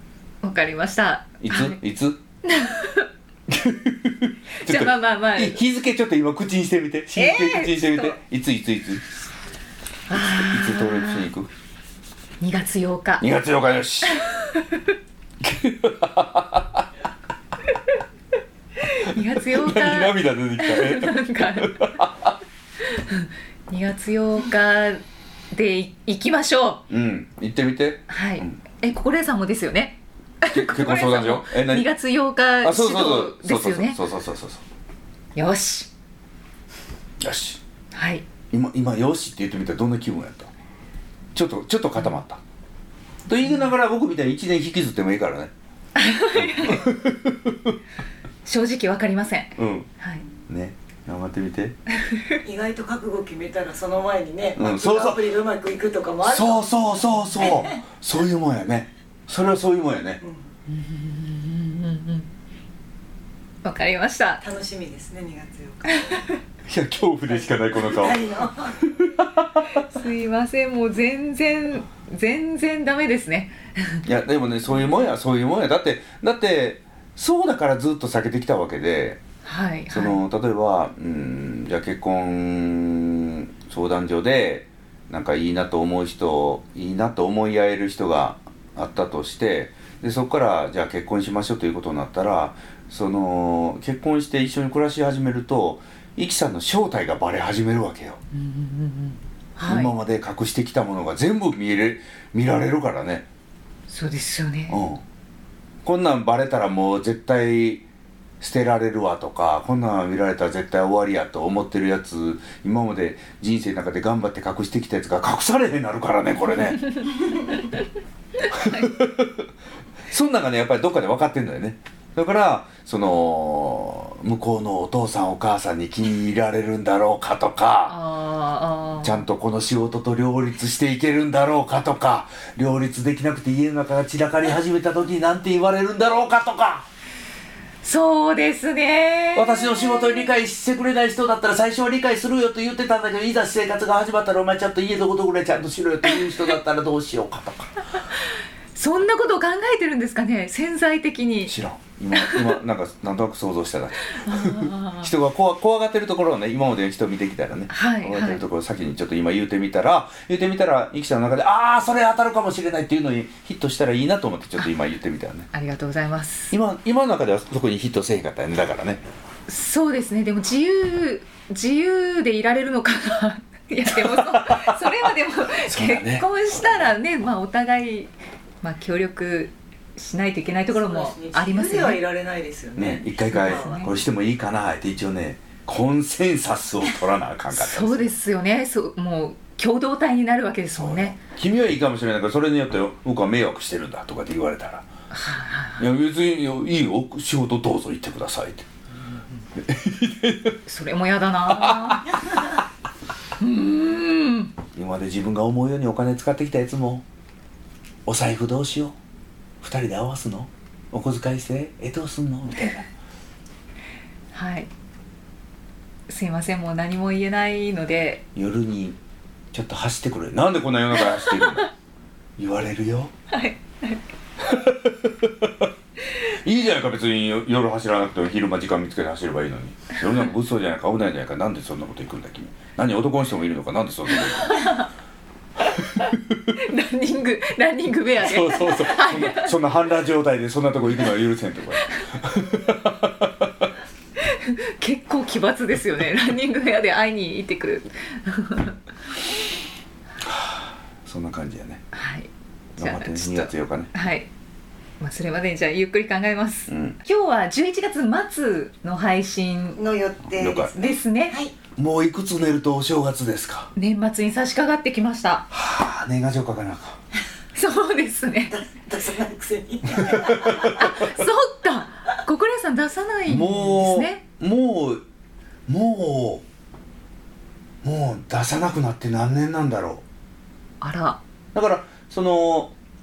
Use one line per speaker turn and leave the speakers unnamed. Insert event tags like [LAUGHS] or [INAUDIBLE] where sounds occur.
わ、かりました
い
はい
ついつ
[LAUGHS] じゃあまあまあまあ
い日付ちょっと今口にしてみて日付口にしてみ
ち
て、
ょっ
いついついついついつ登録しに行く
2月8日
2月8日よし
2月8
何
日
[LAUGHS] 涙出てきたえっと
なんか2月8日でい行きましょ
うん行ってみて
うはい、
うん
えココレイさんもですよね
け結婚相談所え
2月8日
あそう
指
そう
導
そう
ですよね
そうそうそうそうそうそ
よし
うよし
はい
今今「よし」って言ってみたらどんな気分やったちょっとちょっと固まった、と言いながら僕みたいに1年引きずってもいいからね
正直わかりません
うん
はい
ね頑張ってみて
意外と覚悟決めたらその前にね、
うん
マッチングアプリがうまくいくとかもある
そう
う
そうそうそうそういうもんやねそれはそういうもんやね
ん
わかりました
楽しみですね2月
いや恐怖でしかないこの顔
8日何の
すいませんもう全然全然ダメですね
いやでもねそういうもんやそういうもんやだってだってそうだからずっと避けてきたわけで
はい
そ
は
の例えばうんじゃあ結婚相談所でなんかいいなと思う人いいなと思い合える人があったとしてでそこからじゃあ結婚しましょうということになったらその結婚して一緒に暮らし始めるとイキさんの正体がバレ始めるわけよ、
い、うんうんうんうん
今
はい、
まで隠してきたものが全部見えれ見られるからね、
そうですよね
うん、こんなんバレたらもう絶対捨てられるわとかこんなん見られたら絶対終わりやと思ってるやつ今まで人生の中で頑張って隠してきたやつが隠されへんなるからねこれね [LAUGHS] そんなんがねやっぱりどっかで分かってんだよねだからその向こうのお父さんお母さんに気に入られるんだろうかとか
あーあー
ちゃんとこの仕事と両立していけるんだろうかとか両立できなくて家の中が散らかり始めた時になんて言われるんだろうかとか
そうですね
私の仕事を理解してくれない人だったら最初は理解するよと言ってたんだけどいざ生活が始まったらお前ちゃんと家のことぐらいちゃんとしろよという人だったらどうしようかとか
そんなことを考えてるんですかね潜在的に
知らん今今なんかなんとなく想像しただけ [LAUGHS]
あー
人が怖怖がってるところをね今まで人見てきたらね、
はい
怖がってるところを先にちょっと今言うてみたら言うてみたらゆきさんの中でああそれ当たるかもしれないっていうのにヒットしたらいいなと思ってちょっと今言ってみたらね
ありがとうございます
今今の中では特にヒットせえへんかったよねだからね
そうですねでも自由自由でいられるのかないやでもそそれはでも
そうだね
結婚したらねまあお互い、まあ、協力しないといけないところもあります
よ
よ
はい
ね
られないですよ
ね
ね
一回一回
そう
ね
これしてもいいかなって一応ねコンセンサスを取らなあかんかった
そうですよねそうもう共同体になるわけですもんね
君はいいかもしれないからそれによって僕は迷惑してるんだとかって言われたら「いや別にいいよ仕事どうぞ行ってください」って
それもやだなうーん
今まで自分が思うようにお金使ってきたやつもお財布どうしよう二人で合わすのお小遣い制えどうすんのみたいな
はいすいませんもう何も言えないので
夜にちょっと走ってくれなんでこんな夜中走って [LAUGHS] るの言われるよ
はい
[LAUGHS] いいじゃないか別によ夜走らなくても昼間時間見つけて走ればいいのに夜なんか物騒じゃないか危ないじゃないかなんでそんなこと行くんだ君何男の人もいるのかなんでそんなこと行くの
ランニングランニングウェアで
[LAUGHS] そうそうそうそんなそんな半裸状態でそんなとこ行くのは許せんとか
結構奇抜ですよねラ [LAUGHS] ンニングウェアで会いに行ってくる
そんな感じやね
はいじ
頑張
ゃ
って
あ
ね
ちょ
2
っ
月
と
8日ね
はい、まあ、それまでにじゃあゆっくり考えます、
うん
今日は11月末の配信
の予定ですね
ですね、
はい
もういくつ寝るとお正月ですか
年末に差し掛かってきました
はあ年賀状書かなあかん
そうですね
[LAUGHS]
出さないくせに
そっか心屋さん出さないんです
も
ね
うもうもうもう出さなくなって何年なんだろ
あら
うだからその